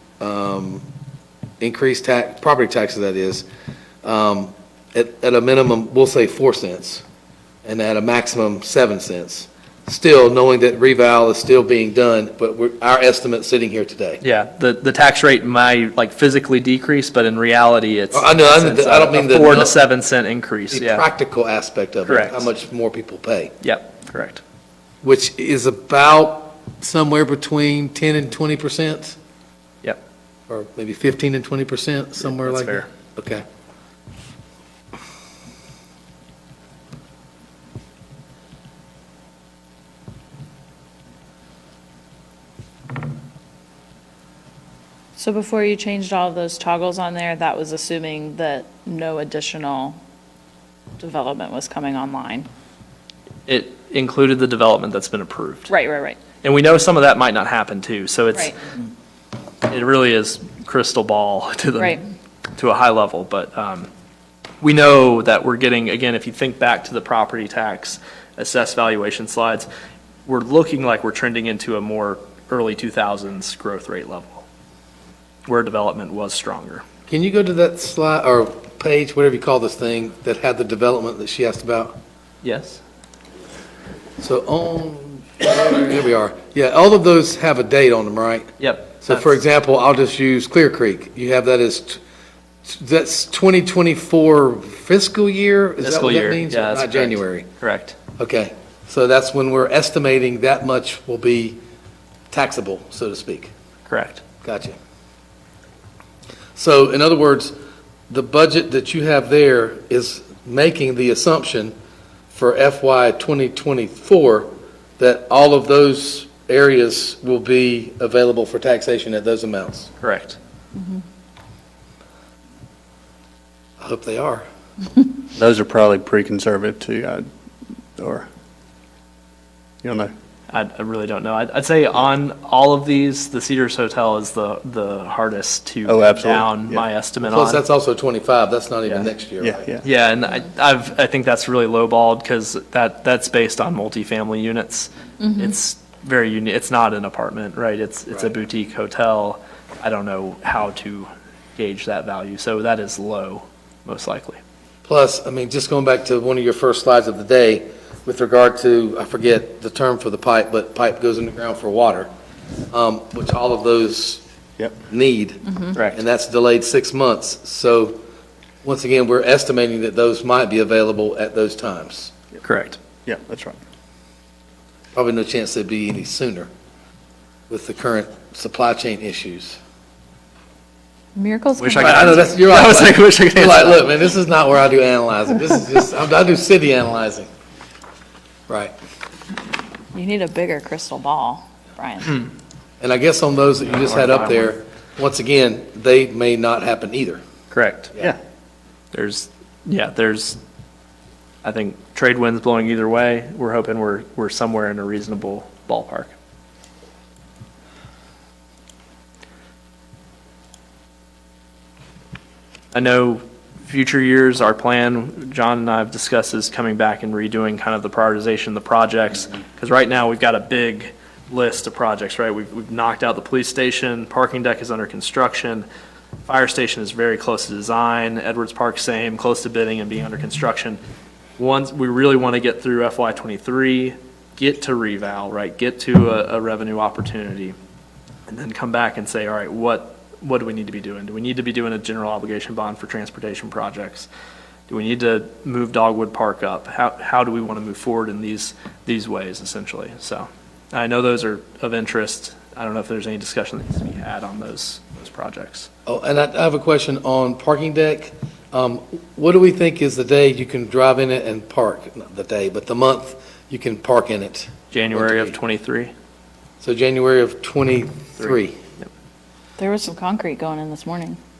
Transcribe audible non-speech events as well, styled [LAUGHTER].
um, increase tax, property taxes, that is, um, at, at a minimum, we'll say 4 cents, and at a maximum, 7 cents. Still, knowing that reval is still being done, but we're, our estimate sitting here today. Yeah, the, the tax rate might like physically decrease, but in reality, it's. Oh, I know, I know, it's I don't a- mean a the Four nu- to seven cent increase, The yeah. practical aspect of it, Correct. how much more people pay, Yep, correct. which is about somewhere between 10 and 20 percent? Yep. Or maybe 15 and 20 percent, somewhere like that's that? fair. Okay. So before you changed all of those toggles on there, that was assuming that no additional development was coming online? It included the development that's been approved. Right, right, right, And we know some of that might not happen too, so it's, Mm-hmm. right. it really is crystal ball [LAUGHS] to Right. the, to a high level, but, um, we know that we're getting, again, if you think back to the property tax assessed valuation slides, we're looking like we're trending into a more early two thousands growth rate level, where development was stronger. Can you go to that slide, or page, whatever you call this thing, that had the development that she asked about? Yes. So on, here we are. Yeah, all of those have a date on them, right? Yep. So for That's- example, I'll just use Clear Creek. You have that as, t- that's 2024 fiscal year? Is that Fiscal what that year. means? Yeah, that's Not correct. January. Correct. Okay. So that's when we're estimating that much will be taxable, so to speak. Correct. Gotcha. So in other words, the budget that you have there is making the assumption for FY 2024 that all of those areas will be available for taxation at those amounts. Correct. I hope they are. Those are probably pretty conservative too, I- or, you don't know. I, I really don't know. I'd, I'd say on all of these, the Cedars Hotel is the, the hardest to Oh, pin absolutely. down Yeah. my estimate Plus, on. that's also 25, that's not even Yeah. next year, Yeah, right? yeah. Yeah, and I, I've, I think that's really lowballed because that, that's based on multifamily units. It's very unique. It's not an apartment, right? It's, it's a Right. boutique hotel. I don't know how to gauge that value. So that is low, most likely. Plus, I mean, just going back to one of your first slides of the day with regard to, I forget the term for the pipe, but pipe goes in the ground for water, um, which all of those Yep. need. Correct. And that's delayed six months. So once again, we're estimating that those might be available at those times. Correct. Yeah, that's right. Probably no chance they'd be any sooner with the current supply chain issues. Miracles. Wish can I Right, I know, happen. that's, [LAUGHS] you're right. I was like, wish I could You're answer like, that. look, man, this is not where I do analyzing. This is just, I'm- I do city analyzing. Right. You need a bigger crystal ball, Brian. And I guess on those that you just had up there, once again, they may not happen either. Correct. Yeah. There's, yeah, there's, I think trade winds blowing either way. We're hoping we're, we're somewhere in a reasonable ballpark. I know future years, our plan, John and I have discussed is coming back and redoing kind of the prioritization of the projects. Because right now, we've got a big list of projects, right? We've, we've knocked out the police station, parking deck is under construction. Fire station is very close to design, Edwards Park same, close to bidding and being under construction. Once, we really want to get through FY twenty-three, get to reval, right, get to a, a revenue opportunity, and then come back and say, all right, what, what do we need to be doing? Do we need to be doing a general obligation bond for transportation projects? Do we need to move Dogwood Park up? How, how do we want to move forward in these, these ways essentially? So I know those are of interest. I don't know if there's any discussion that needs to be had on those, those projects. Oh, and I I have a question on parking deck. Um, What do we think is the day you can drive in it and park? Not the day, but the month you can park in it. January of Okay. '23. So January of '23. There was some concrete going in this morning.